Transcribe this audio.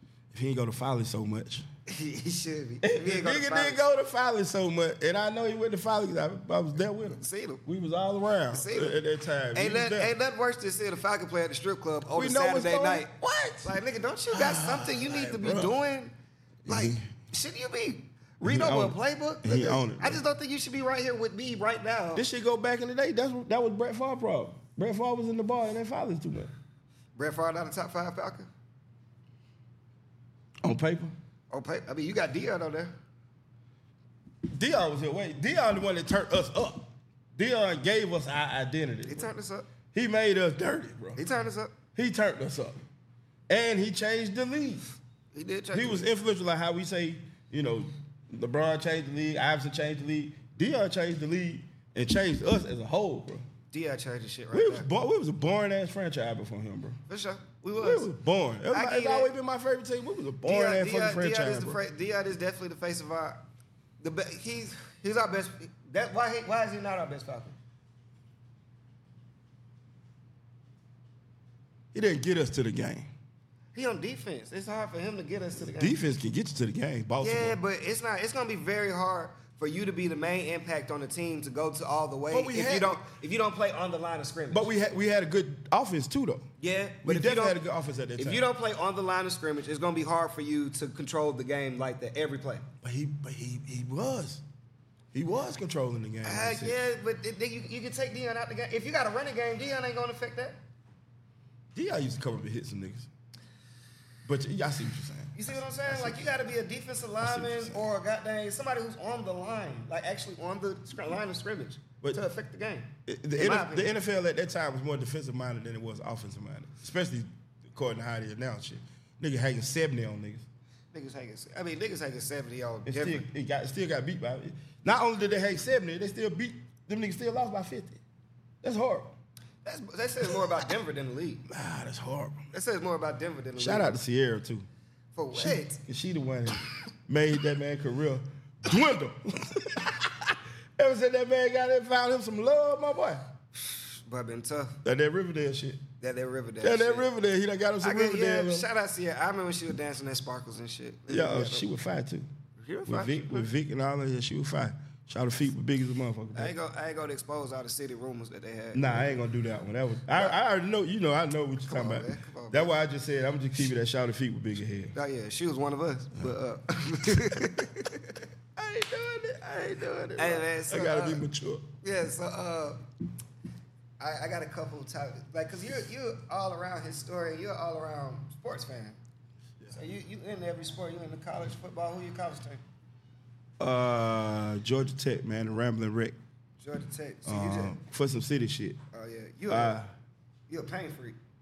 If he ain't go to Folly so much, he should be. If If he the ain't gonna nigga find didn't it, go to Folly so much, and I know he went to Folly 'cause I, I was there with him. See him. We was all around See at, him. at that time. We Ain't was nothing, there. ain't nothing worse than seeing a Falcon play at the strip club on we a know what's Saturday going- night. What? Like, nigga, don't you got something you need Like, to be bruh. doing? Like, shouldn't you be reading He over a own it. playbook? He Nigga, own it, I bruh. just don't think you should be right here with me right now. This shit go back in the day. That's what- that was Brett Favre problem. Brett Favre was in the bar and they Folly too much Brett Favre not a top five Falcon. on paper. Oh, pay, I mean, you got Dion on there. Dion was here. Wait, Dion the one that turned us up. Dion gave us our identity. He bro. turned us up. He made us dirty, bro. He turned us up. He turned us up, and he changed the league. He did. Change He was influential, like how we say, you know, LeBron changed the league, Iverson changed the league, Dion changed the league, and changed us as a whole, bro. Dion changed the shit right We was there. bo- we was a boring ass franchise before him, bro. For sure, we We was. was born. It's, I my- give it's you that. always been my favorite team. We was a boring Dion, Dion, ass fucking Dion franchise, is the bro. fra- Dion is definitely the face of our. The be- he's he's our best. That why he, why is he not our best Falcon? he didn't get us to the game. He on defense. It's hard for him to get us to the game. Defense can get you to the game, Baltimore. Yeah, but it's not. It's gonna be very hard for you to be the main impact on the team to go to all the way But we if you had- don't if you don't play on the line of scrimmage. But we had we had a good offense too, though. yeah, we but if you definitely don't, had a good offense at that if time. you don't play on the line of scrimmage, it's gonna be hard for you to control the game like that every play. but he but he he was he was controlling the game. Uh, like I said. yeah, but it- then you, you can take Dion out the game. If you got a running game, Dion ain't gonna affect that. D.I. used to come up and hit some niggas. But y- y'all see what you're saying. You see what I'm saying? Like you got to be a defensive lineman saying. or a goddamn somebody who's on the line, like actually on the scr- line of scrimmage But- to affect the game. It- In The, my N- the opinion. NFL at that time was more defensive minded than it was offensive minded, especially according to how they announced shit. Nigga hanging 70 on niggas. niggas hanging. I mean, niggas hanging seventy on It different. still, it got, it still got beat by. Not only did they hang 70, they still beat. Them niggas still lost by 50. That's horrible. That's, that says more about Denver than the league. Ah, that's horrible. That says more about Denver than the Shout league. out to Sierra, too. for what? She, Cause she the one that made that man career dwindle. Ever since that man got there, found him some love, my boy. But been tough. That, that Riverdale shit. That that Riverdale. Yeah, that shit. Riverdale. He done got him I some get, Riverdale. yeah, shout out to her. I remember when she was dancing at Sparkles and shit. yeah, uh, she was fire too. She was with fire. Vic, with Vic and all of that, she was fire. Shout out feet were big as a I motherfucker. ain't gonna, I ain't gonna expose all the city rumors that they had. Nah, I ain't gonna do that one. That was I, I already know. You know, I know what you're talking on, about. man. Come on, That's why I just said I'm just keeping that shout out feet with bigger head. Oh yeah, she was one of us. But uh, I ain't doing it. I ain't doing it. Hey, man, so, I gotta uh, be mature. yeah, so uh, I, I got a couple of topics, like, cause you're you're all around historian, you're all around sports fan. So you you in every sport, you in the college football. Who your college team? Uh, Georgia Tech, man, the Rambling Wreck. Georgia Tech. So you just, Um, for some city shit. oh yeah, you a Uh, you a pain freak.